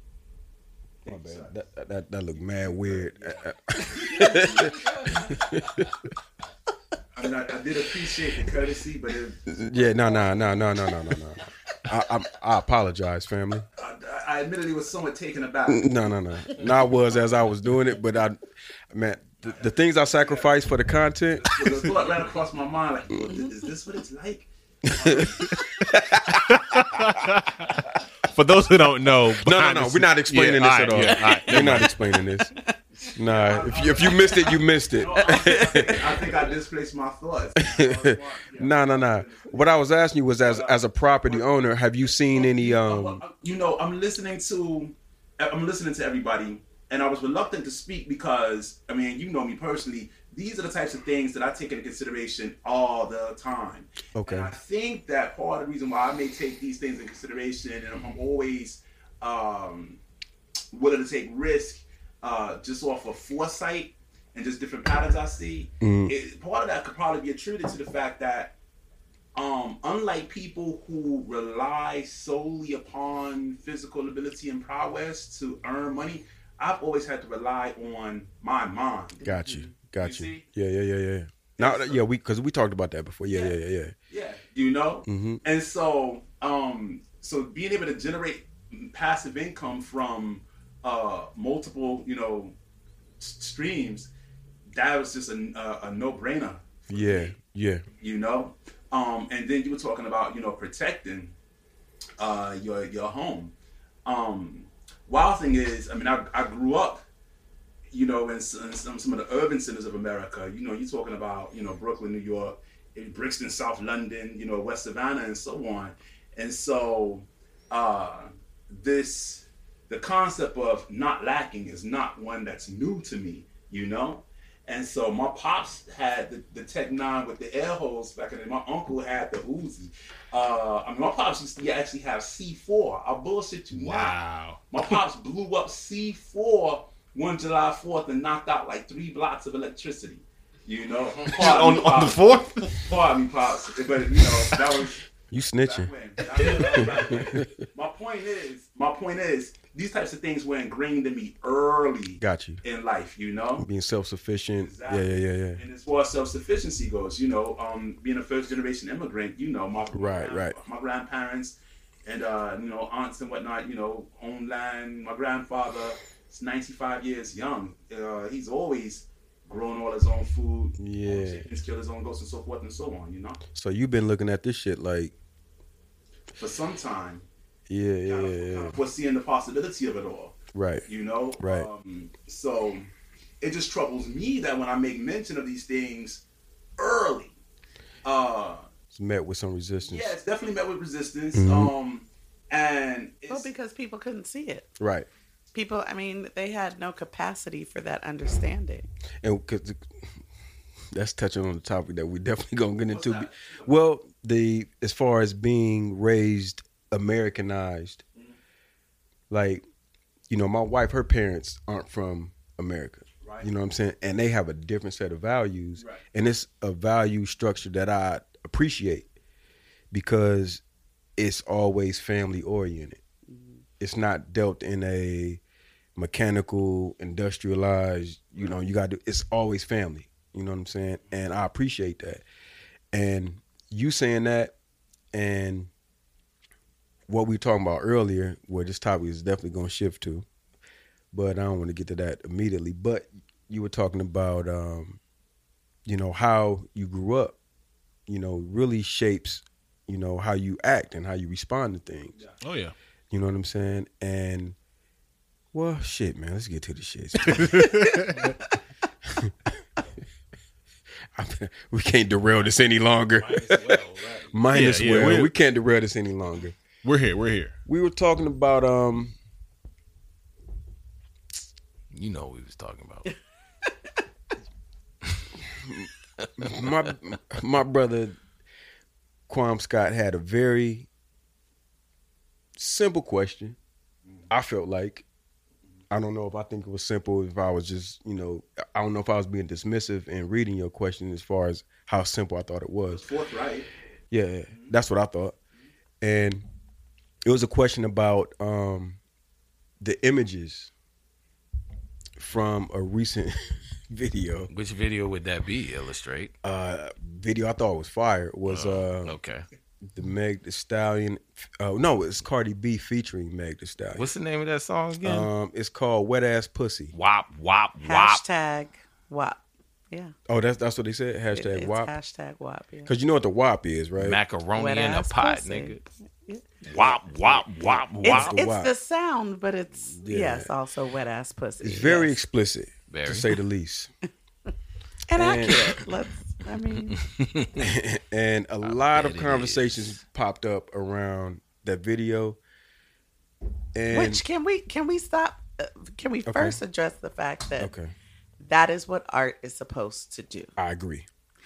My bad. That that- that, that looked mad weird. Uh, I- I- I mean, I, I did appreciate the courtesy, but it, yeah, no, no, no, no, no, no, no, no. I, I'm, I apologize, family. I, I admittedly was somewhat taken aback. No, no, no. No, I was as I was doing it, but I, man, the, the things I sacrificed for the content. The thought ran across my mind, like, "Well, is this what it's like? For those who don't know, No, no, behind no. the We're not scenes- explaining Yeah, this at all. alright, yeah, alright. we're not explaining this. Nah, if you, if you missed it, you missed it. No, I, think- I think I displaced my thoughts. No, no, no. What I was asking you was, as as a property owner, have you seen any? Um, you know, I'm listening to, I'm listening to everybody, and I was reluctant to speak because, I mean, you know me personally. These are the types of things that I take into consideration all the time. Okay. And I think that part of the reason why I may take these things in consideration, and I'm, I'm always um, willing to take risk, uh, just off of foresight and just different patterns I see. It, part of that could probably be attributed to the fact that um, unlike people who rely solely upon physical ability and prowess to earn money, I've always had to rely on my mind. got you, got You you. see? Yeah, yeah, yeah, yeah. Now, yeah, we because we talked about that before. Yeah, yeah, yeah, yeah. Yeah, you know. Mhm. And so, um, so being able to generate passive income from uh, multiple, you know, s- streams, that was just a, a, a no-brainer Yeah, yeah. you know um and then you were talking about you know protecting uh your your home um wild thing is i mean i, I grew up you know in, s- in some, some of the urban centers of america you know you're talking about you know brooklyn new york in brixton south london you know west savannah and so on and so uh this the concept of not lacking is not one that's new to me, you know? And so my pops had the, the Tech Nine with the air holes back in the My uncle had the Uzi. Uh, I mean, my pops used to actually have C4. I bullshit you not. Wow. My pops blew up C4 one July 4th and knocked out like three blocks of electricity. You know? Pardon On, me, on the Pops. fourth? Pardon me, pops. But, you know, that was You snitching? back when. Back when. my point is, my point is, these types of things were ingrained in me early Got you. in life. You know, Being self sufficient. Yeah, yeah, yeah, yeah. and as far as self sufficiency goes, you know, um, being a first generation immigrant, you know, my Right, my, right. my grandparents and uh, you know aunts and whatnot, you know, own land. My grandfather is ninety five years young. Uh, he's always grown all his own food. own Yeah. chickens, killed his own goats and so forth and so on. You know, So you've been looking at this shit like, for some time, yeah, yeah, kind of- yeah, kind yeah. of foreseeing the possibility of it all. right. you know Right. um, so it just troubles me that when i make mention of these things early uh It's met with some resistance. yeah it's definitely met with resistance Mhm. um and it's, Well, because people couldn't see it. Right. People, I mean, they had no capacity for that understanding. and because that's touching on the topic that we definitely gonna get What's into. that? Well, the as far as being raised Americanized, like you know, my wife, her parents aren't from America. Right. You know what I'm saying? And they have a different set of values, Right. and it's a value structure that I appreciate because it's always family oriented. It's not dealt in a mechanical, industrialized, you know, you got to, it's always family. You know what I'm saying? And I appreciate that. And you saying that and what we were talking about earlier, where this topic is definitely going to shift to, but I don't want to get to that immediately. But you were talking about, um, you know, how you grew up, you know, really shapes, you know, how you act and how you respond to things. Oh yeah. You know what I'm saying? And well, shit, man, let's get to the shit. I- we can't derail this any longer. Minus Yeah, yeah, well, we're- we can't derail this any longer. We're here. We're here. We were talking about um You know what we was talking about. my my brother Quam Scott had a very simple question. I felt like I don't know if I think it was simple. If I was just you know I don't know if I was being dismissive and reading your question as far as how simple I thought it was. Forthright. Yeah, that's what I thought. And it was a question about um, the images from a recent video. Which video would that be? Illustrate. Uh, video I thought was fire was uh, Okay. the Meg The Stallion. Uh, no, it's Cardi B featuring Meg The Stallion. What's the name of that song again? um, it's called Wet Ass Pussy. wop wop wop. Hashtag WAP. Yeah. Oh, that's that's what they said. it- Hashtag it's WAP. Hashtag WAP. Yeah. Because you know what the WAP is, right? Macaroni Wet in a ass pot, pussy. nigga. Yeah. Wop wop wop It's, wop. the it's WAP. the sound, but it's Yeah. yes, also wet ass pussy. it's very yes. explicit, Very. to say the least. and and- accurate. Let's. I mean, and a lot of bet it conversations is. popped up around that video. And which can we can we stop? Uh, can we Okay. first address the fact that okay, that is what art is supposed to do? I agree.